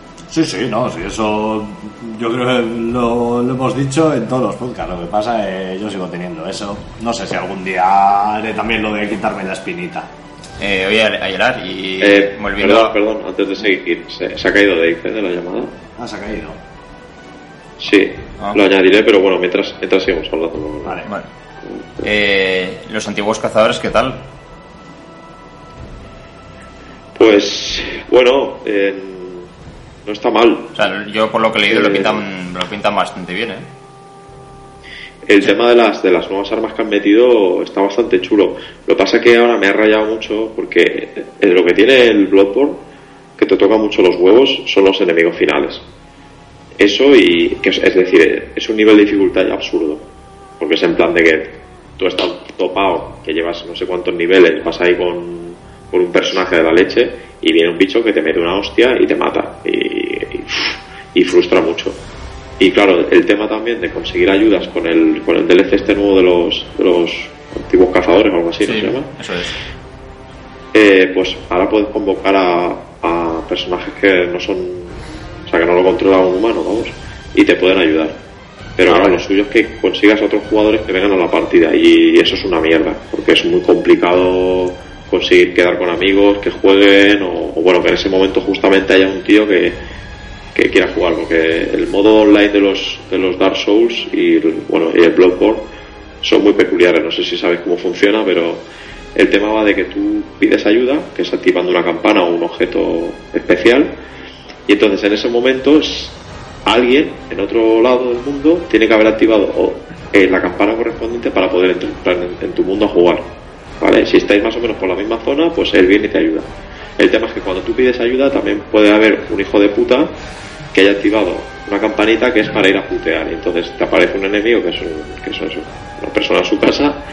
Sí, sí, no, sí, eso yo creo que lo, lo hemos dicho en todos los podcasts. Lo que pasa es que yo sigo teniendo eso. No sé si algún día haré también lo de quitarme la espinita. Eh, oye, Ayelar, y Eh, volviendo... perdón, perdón, antes de seguir, ¿se, se ha caído de IC de la llamada? Ah, se ha caído. Sí, Ah. lo añadiré, pero bueno, mientras, mientras sigamos hablando. no- Vale. Bueno. Eh, los antiguos cazadores, ¿qué tal? Pues, bueno, eh, no está mal. O sea, yo por lo que he leído lo Eh, pintan, lo pintan bastante bien, ¿eh? El tema de las, de las nuevas armas que han metido está bastante chulo. Lo que pasa es que ahora me ha rayado mucho porque eh, lo que tiene el Bloodborne, que te toca mucho los huevos, son los enemigos finales. Eso y, que es, es decir, es un nivel de dificultad ya absurdo. Porque es en plan de que tú estás topado, que llevas no sé cuántos niveles, vas ahí con, con un personaje de la leche y viene un bicho que te mete una hostia y te mata. Y, y- y frustra mucho. Y claro, el tema también de conseguir ayudas con el, con el DLC este nuevo de los, de los antiguos cazadores o algo así, ¿no se llama? eso es. Eh, pues ahora puedes convocar a, a personajes que no son, o sea, que no lo controla un humano, vamos, y te pueden ayudar. Pero claro, lo suyo es que consigas a otros jugadores que vengan a la partida y eso es una mierda, porque es muy complicado conseguir quedar con amigos que jueguen o, o, bueno, que en ese momento justamente haya un tío que, que quiera jugar, porque el modo online de los, de los Dark Souls y, el- bueno, y el Bloodborne son muy peculiares, no sé si sabéis cómo funciona, pero el tema va de que tú pides ayuda, que es activando una campana o un objeto especial, y entonces en ese momento s- alguien en otro lado del mundo tiene que haber activado o, eh, la campana correspondiente para poder entrar en, en tu mundo a jugar. ¿Vale? Si estáis más o menos por la misma zona, pues él viene y te ayuda. El tema es que cuando tú pides ayuda también puede haber un hijo de puta que haya activado una campanita que es para ir a putear. Y entonces te aparece un enemigo que es, un- que es eso, una persona en su casa